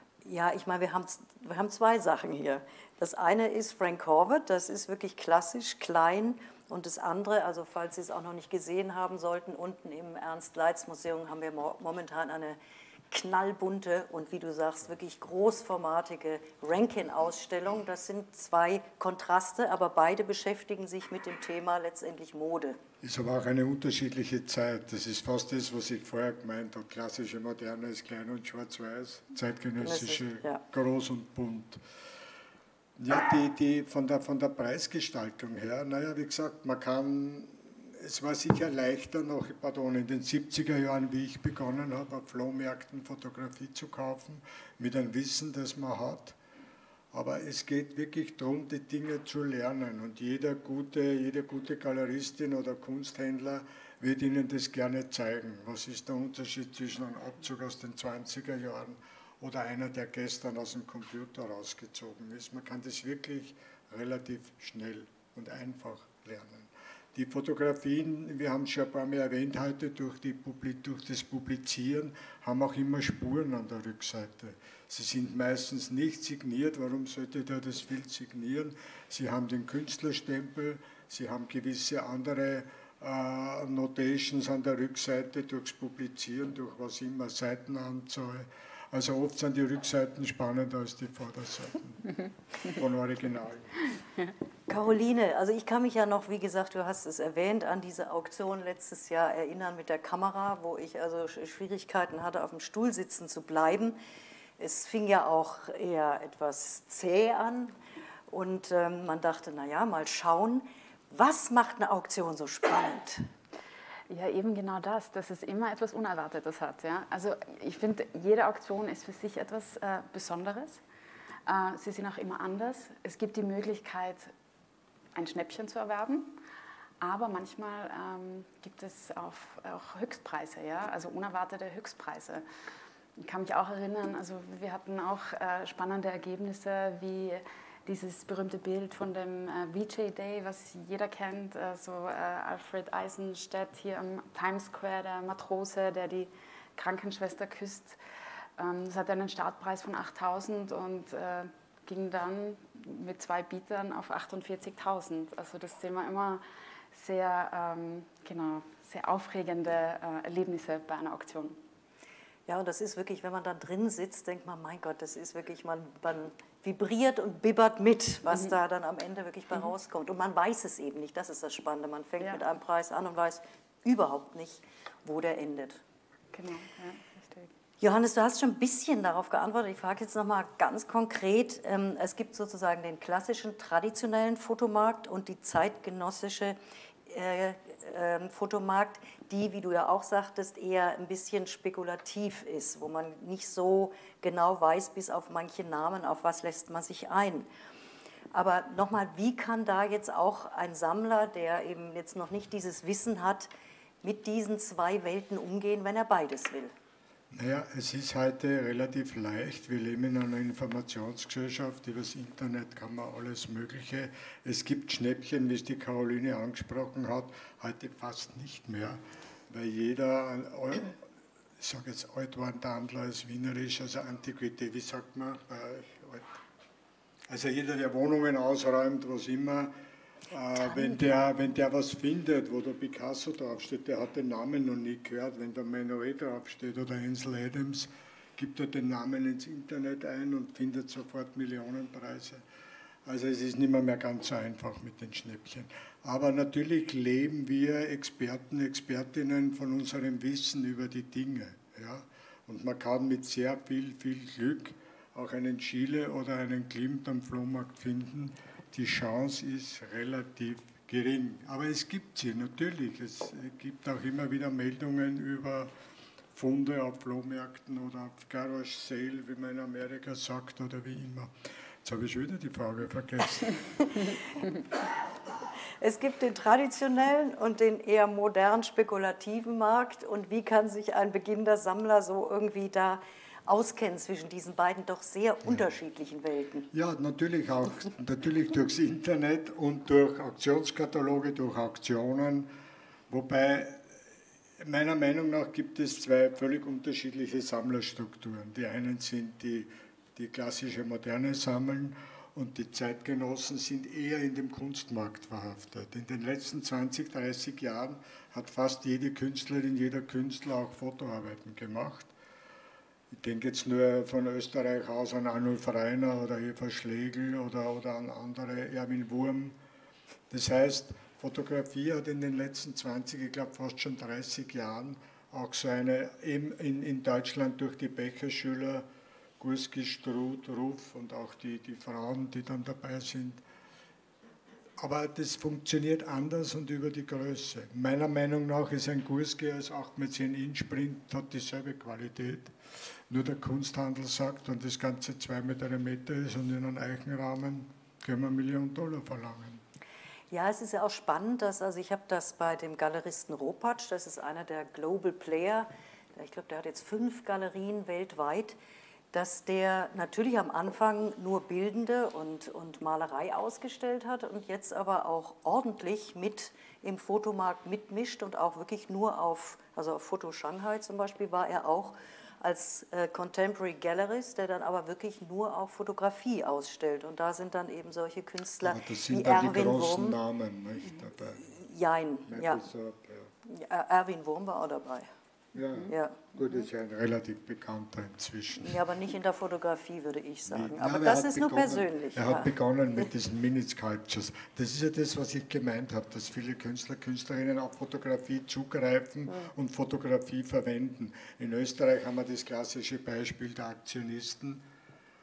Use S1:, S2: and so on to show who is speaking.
S1: Ja, ich meine, wir haben, wir haben zwei Sachen hier. Das eine ist Frank Corbett, das ist wirklich klassisch, klein. Und das andere, also falls Sie es auch noch nicht gesehen haben sollten, unten im Ernst-Leitz-Museum haben wir momentan eine knallbunte und wie du sagst, wirklich großformatige Rankin-Ausstellung. Das sind zwei Kontraste, aber beide beschäftigen sich mit dem Thema letztendlich Mode.
S2: Ist aber auch eine unterschiedliche Zeit. Das ist fast das, was ich vorher gemeint habe. Klassische Moderne ist klein und schwarz-weiß, zeitgenössische ja. groß und bunt. Ja, die, die, von, der, von der Preisgestaltung her, naja, wie gesagt, man kann es war sicher leichter noch, pardon, in den 70er Jahren, wie ich begonnen habe, auf Flohmärkten Fotografie zu kaufen, mit einem Wissen, das man hat. Aber es geht wirklich darum, die Dinge zu lernen. Und jeder gute, jede gute Galeristin oder Kunsthändler wird Ihnen das gerne zeigen. Was ist der Unterschied zwischen einem Abzug aus den 20er Jahren oder einer, der gestern aus dem Computer rausgezogen ist? Man kann das wirklich relativ schnell und einfach lernen. Die Fotografien, wir haben es schon ein paar Mal erwähnt heute, durch, die, durch das Publizieren haben auch immer Spuren an der Rückseite. Sie sind meistens nicht signiert. Warum sollte der das Bild signieren? Sie haben den Künstlerstempel, sie haben gewisse andere äh, Notations an der Rückseite durchs Publizieren, durch was immer, Seitenanzahl. Also oft sind die Rückseiten spannender als die Vorderseiten von Originalen.
S1: Caroline, also ich kann mich ja noch, wie gesagt, du hast es erwähnt, an diese Auktion letztes Jahr erinnern mit der Kamera, wo ich also Schwierigkeiten hatte, auf dem Stuhl sitzen zu bleiben. Es fing ja auch eher etwas zäh an und ähm, man dachte, naja, mal schauen, was macht eine Auktion so spannend?
S3: Ja, eben genau das, dass es immer etwas Unerwartetes hat. Ja? Also ich finde, jede Auktion ist für sich etwas äh, Besonderes. Äh, sie sind auch immer anders. Es gibt die Möglichkeit, ein Schnäppchen zu erwerben, aber manchmal ähm, gibt es auch, auch Höchstpreise, ja? also unerwartete Höchstpreise. Ich kann mich auch erinnern, also wir hatten auch äh, spannende Ergebnisse wie dieses berühmte Bild von dem äh, VJ Day, was jeder kennt, äh, so äh, Alfred Eisenstedt hier am Times Square, der Matrose, der die Krankenschwester küsst. Ähm, das hatte einen Startpreis von 8000 und äh, ging dann mit zwei Bietern auf 48.000. Also das sehen wir immer sehr, ähm, genau, sehr aufregende äh, Erlebnisse bei einer Auktion.
S1: Ja, und das ist wirklich, wenn man da drin sitzt, denkt man, mein Gott, das ist wirklich, man, man vibriert und bibbert mit, was mhm. da dann am Ende wirklich bei mhm. rauskommt. Und man weiß es eben nicht, das ist das Spannende. Man fängt ja. mit einem Preis an und weiß überhaupt nicht, wo der endet. Genau, ja, richtig. Johannes, du hast schon ein bisschen darauf geantwortet. Ich frage jetzt nochmal ganz konkret. Ähm, es gibt sozusagen den klassischen, traditionellen Fotomarkt und die zeitgenössische äh, äh, Fotomarkt, die, wie du ja auch sagtest, eher ein bisschen spekulativ ist, wo man nicht so genau weiß, bis auf manche Namen, auf was lässt man sich ein. Aber nochmal, wie kann da jetzt auch ein Sammler, der eben jetzt noch nicht dieses Wissen hat, mit diesen zwei Welten umgehen, wenn er beides will?
S2: Naja, es ist heute relativ leicht. Wir leben in einer Informationsgesellschaft. Über das Internet kann man alles Mögliche. Es gibt Schnäppchen, wie es die Caroline angesprochen hat, heute fast nicht mehr, weil jeder, ich sage jetzt Altwarntandler ist wienerisch, also Antiquität, wie sagt man bei euch? Also jeder, der Wohnungen ausräumt, was immer, äh, wenn, der, wenn der was findet, wo der Picasso draufsteht, der hat den Namen noch nie gehört. Wenn der Menoet draufsteht oder Ansel Adams, gibt er den Namen ins Internet ein und findet sofort Millionenpreise. Also es ist nicht mehr, mehr ganz so einfach mit den Schnäppchen. Aber natürlich leben wir Experten, Expertinnen von unserem Wissen über die Dinge. Ja? Und man kann mit sehr viel, viel Glück auch einen Chile oder einen Klimt am Flohmarkt finden, die Chance ist relativ gering. Aber es gibt sie natürlich. Es gibt auch immer wieder Meldungen über Funde auf Flohmärkten oder auf Garage Sale, wie man in Amerika sagt, oder wie immer. Jetzt habe ich wieder die Frage vergessen.
S1: Es gibt den traditionellen und den eher modern spekulativen Markt. Und wie kann sich ein beginnender Sammler so irgendwie da auskennen zwischen diesen beiden doch sehr unterschiedlichen Welten.
S2: Ja, natürlich auch, natürlich durchs Internet und durch Auktionskataloge, durch Auktionen, wobei meiner Meinung nach gibt es zwei völlig unterschiedliche Sammlerstrukturen. Die einen sind die, die klassische moderne Sammeln und die Zeitgenossen sind eher in dem Kunstmarkt verhaftet. In den letzten 20, 30 Jahren hat fast jede Künstlerin, jeder Künstler auch Fotoarbeiten gemacht. Ich denke jetzt nur von Österreich aus an Arnulf Reiner oder Eva Schlegel oder, oder an andere, Erwin Wurm. Das heißt, Fotografie hat in den letzten 20, ich glaube fast schon 30 Jahren auch so eine, eben in, in Deutschland durch die Becherschüler, Gurski, Struth, Ruf und auch die, die Frauen, die dann dabei sind. Aber das funktioniert anders und über die Größe. Meiner Meinung nach ist ein Gurski als 8 mit 10 Inch Sprint hat dieselbe Qualität nur der Kunsthandel sagt und das Ganze zwei Meter ist und in einem Eichenrahmen können wir Millionen Dollar verlangen.
S1: Ja, es ist ja auch spannend, dass, also ich habe das bei dem Galeristen Ropatsch, das ist einer der Global Player, ich glaube, der hat jetzt fünf Galerien weltweit, dass der natürlich am Anfang nur Bildende und, und Malerei ausgestellt hat und jetzt aber auch ordentlich mit im Fotomarkt mitmischt und auch wirklich nur auf, also auf Foto Shanghai zum Beispiel war er auch als äh, Contemporary Gallerist, der dann aber wirklich nur auch Fotografie ausstellt. Und da sind dann eben solche Künstler
S2: aber das sind
S1: wie
S2: dann
S1: Erwin
S2: die großen
S1: Wurm.
S2: Namen nicht dabei.
S1: Jein, ja. Erwin Wurm war auch dabei.
S2: Ja,
S1: Ja.
S2: gut, ist ja ein relativ bekannter inzwischen.
S1: Ja, aber nicht in der Fotografie, würde ich sagen.
S2: Nee,
S1: aber
S2: er
S1: das ist nur
S2: begonnen-
S1: persönlich.
S2: Er
S1: ja.
S2: hat begonnen mit diesen Mini-Sculptures. Das ist ja das, was ich gemeint habe, dass viele Künstler, Künstlerinnen auf Fotografie zugreifen und Fotografie verwenden. In Österreich haben wir das klassische Beispiel der Aktionisten,